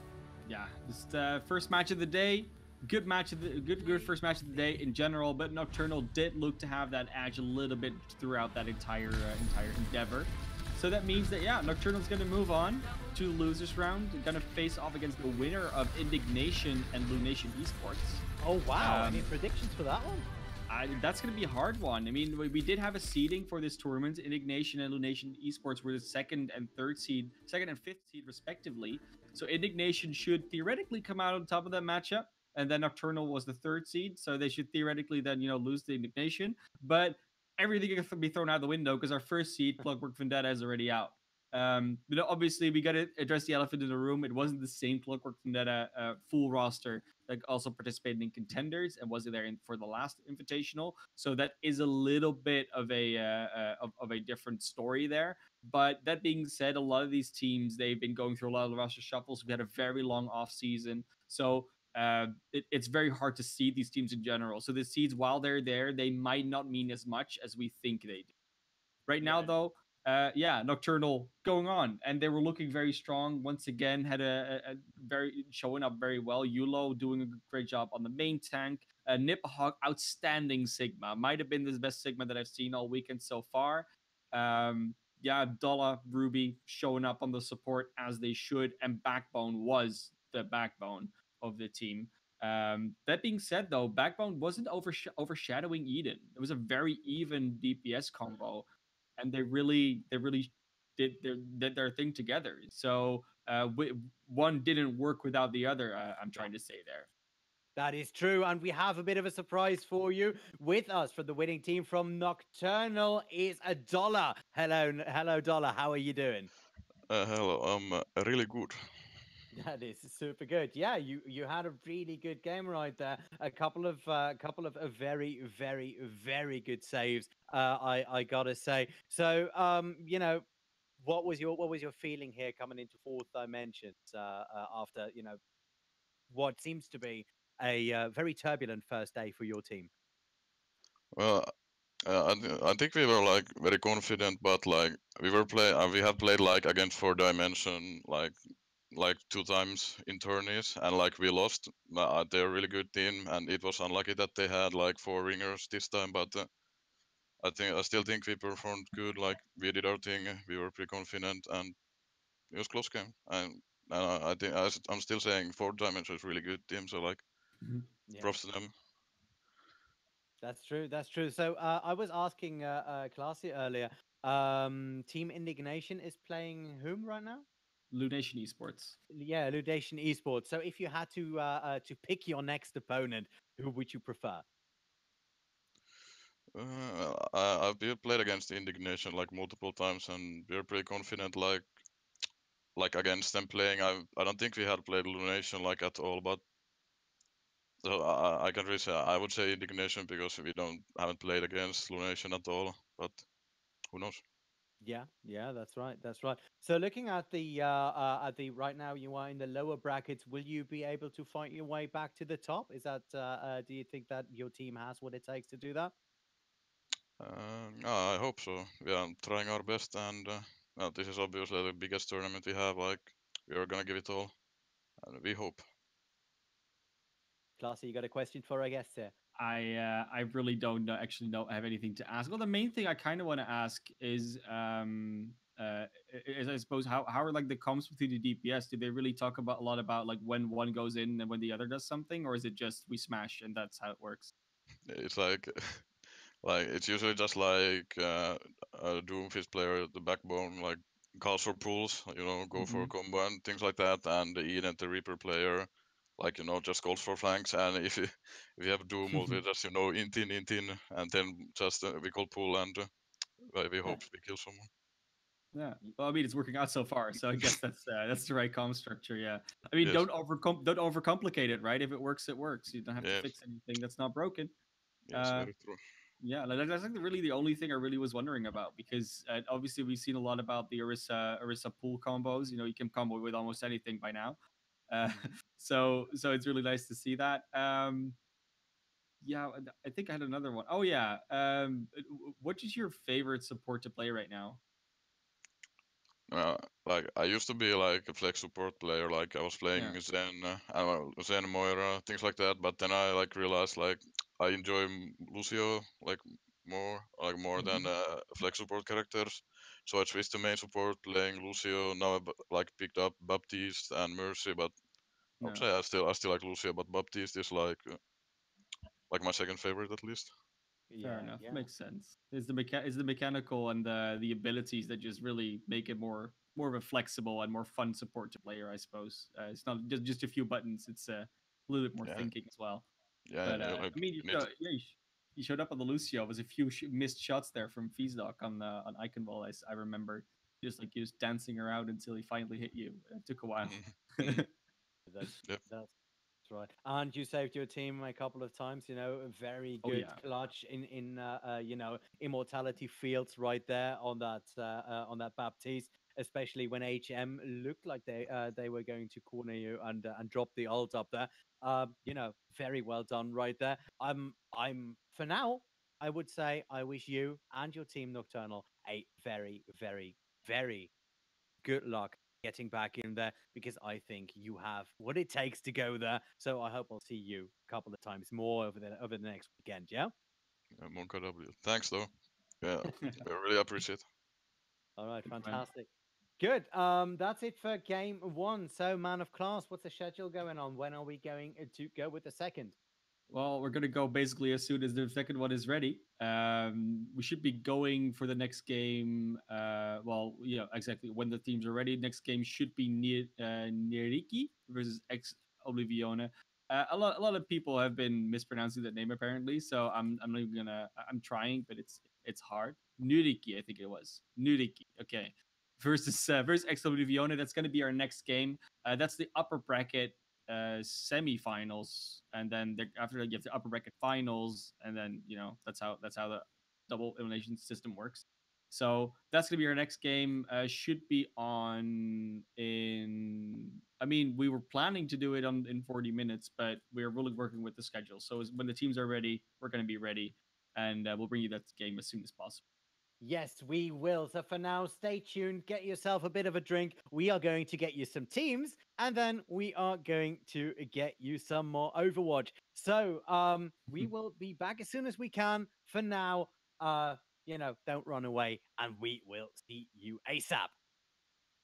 Yeah, just uh, first match of the day. Good match of the good good first match of the day in general, but Nocturnal did look to have that edge a little bit throughout that entire uh, entire endeavor. So that means that, yeah, Nocturnal's going to move on to losers round. Going to face off against the winner of Indignation and Lunation Esports. Oh, wow. Um, Any predictions for that one? I, that's going to be a hard one. I mean, we, we, did have a seeding for this tournament. Indignation and Lunation Esports were the second and third seed, second and fifth seed respectively. So Indignation should theoretically come out on top of that matchup. and then Nocturnal was the third seed, so they should theoretically then you know lose the indignation. But everything can be thrown out the window because our first seed, Clockwork Vendetta, is already out. Um, but obviously, we got to address the elephant in the room. It wasn't the same Clockwork Vendetta uh, full roster that also participated in contenders and wasn't there in, for the last Invitational. So that is a little bit of a uh, uh, of, of, a different story there. But that being said, a lot of these teams they've been going through a lot of roster shuffles. We had a very long off season, so uh, it, it's very hard to see these teams in general. So the seeds, while they're there, they might not mean as much as we think they do. Right now, though, uh, yeah, Nocturnal going on, and they were looking very strong once again. Had a, a, a very showing up very well. Yulo doing a great job on the main tank. Uh, Niphawk, outstanding Sigma. Might have been the best Sigma that I've seen all weekend so far. Um, yeah, Dollar, Ruby showing up on the support as they should, and Backbone was the backbone of the team. Um, that being said, though, Backbone wasn't oversh- overshadowing Eden. It was a very even DPS combo and they really they really did their did their thing together. So uh, one didn't work without the other. Uh, I'm trying to say there. That is true, and we have a bit of a surprise for you. With us from the winning team from Nocturnal is a dollar. Hello, hello, dollar. How are you doing? Uh, hello, I'm uh, really good. That is super good. Yeah, you you had a really good game right there. A couple of a uh, couple of uh, very very very good saves. Uh, I I gotta say. So um, you know, what was your what was your feeling here coming into fourth dimensions uh, uh after you know what seems to be a uh, very turbulent first day for your team? Well, uh, I, th- I think we were like very confident, but like we were play, uh, we had played like against four dimension like like two times in tourneys and like we lost uh, they're a really good team and it was unlucky that they had like four ringers this time but uh, i think i still think we performed good like we did our thing we were pretty confident and it was close game and uh, i think I, am still saying four dimension is really good team so like mm-hmm. yeah. props to them that's true that's true so uh, i was asking uh, uh classy earlier um team indignation is playing whom right now Lunation Esports. Yeah, Lunation Esports. So if you had to uh, uh, to pick your next opponent, who would you prefer? Uh, I, I've played against Indignation like multiple times, and we're pretty confident. Like, like against them playing, I I don't think we had played Lunation like at all, but so I, I can really say I would say Indignation because we don't haven't played against Lunation at all. But who knows? Yeah, yeah, that's right, that's right. So looking at the uh, uh, at the right now, you are in the lower brackets. Will you be able to fight your way back to the top? Is that uh, uh do you think that your team has what it takes to do that? Uh, I hope so. We are trying our best, and uh, well, this is obviously the biggest tournament we have. Like we are gonna give it all, and we hope. Classy, you got a question for our guest here? I uh, I really don't know, actually don't have anything to ask. Well, the main thing I kind of want to ask is um uh is I suppose how how are like the comps between the DPS? Do they really talk about a lot about like when one goes in and when the other does something, or is it just we smash and that's how it works? It's like like it's usually just like uh, a Doomfist player, the backbone, like calls for pulls, you know, go mm-hmm. for a combo and things like that, and the Eden, the Reaper player like you know just calls for flanks and if you if you have doom we just you know int in int in and then just uh, we call pull and uh, we hope we kill someone yeah well i mean it's working out so far so i guess that's uh, that's the right com structure yeah i mean yes. don't overcom don't overcomplicate it right if it works it works you don't have yes. to fix anything that's not broken yes, uh, very true. Yeah, that's like really the only thing I really was wondering about because uh, obviously we've seen a lot about the Orisa Orisa pool combos. You know, you can combo with almost anything by now. Uh, so so it's really nice to see that. Um, yeah, I think I had another one. Oh yeah, um, what is your favorite support to play right now? Uh, like I used to be like a flex support player. Like I was playing yeah. Zen, uh, Zen Moira, things like that. But then I like realized like I enjoy Lucio like more, like more mm-hmm. than uh, flex support characters. So I switched to main support, playing Lucio. Now I like picked up Baptiste and Mercy, but no. I'd say I still I still like Lucio, but Baptiste is like uh, like my second favorite at least. Yeah, Fair enough, yeah. makes sense. Is the mecha- is the mechanical and the the abilities that just really make it more more of a flexible and more fun support to player, I suppose. Uh, it's not just just a few buttons. It's uh, a a little bit more Yeah. thinking as well. Yeah, But yeah, uh, like, I mean, you, need to- yeah, you, showed up on the Lucio. It was a few sh- missed shots there from Fizdok on the on Iconball. I remember just like he was dancing around until he finally hit you. It took a while. That's, Yep. that's right. And you saved your team a couple of times. You know, a very Oh, good yeah. clutch in in uh, uh, you know immortality fields right there on that uh, uh, on that Baptiste. Especially when HM looked like they uh, they were going to corner you and uh, and drop the ult up there. Um, you know, very well done right there. I'm I'm for now. I would say I wish you and your team Nocturnal a very very very good luck getting back in there because I think you have what it takes to go there. So I hope I'll see you a couple of times more over the over the next weekend. Yeah. yeah, Monka W. Thanks though. Yeah, I really appreciate. All right. Fantastic. Good. Um, that's it for game one. So, man of class, what's the schedule going on? When are we going uh, to go with the second? Well, we're gonna go basically as soon as the second one is ready. Um, we should be going for the next game. Uh, well, yeah, exactly. When the teams are ready, next game should be near uh, versus ex Oblivione. Uh, a lot, a lot of people have been mispronouncing that name apparently, so I'm, I'm not gonna. I'm trying, but it's, it's hard. Nuriki, I think it was Nuriki. Okay, versus uh, versus ex Oblivione. That's gonna be our next game. Uh, that's the upper bracket uh semifinals and then after that you have the upper bracket finals and then you know that's how that's how the double elimination system works. So that's gonna be our next game uh should be on in i mean we were planning to do it on in 40 minutes but we're really working with the schedule. So when the teams are ready we're gonna be ready and uh, we'll bring you that game as soon as possible Yes, we will. So for now, stay tuned. Get yourself a bit of a drink. We are going to get you some teams, and then we are going to get you some more Overwatch. So um, we will be back as soon as we can. For now, uh, you know, don't run away, and we will see you ASAP.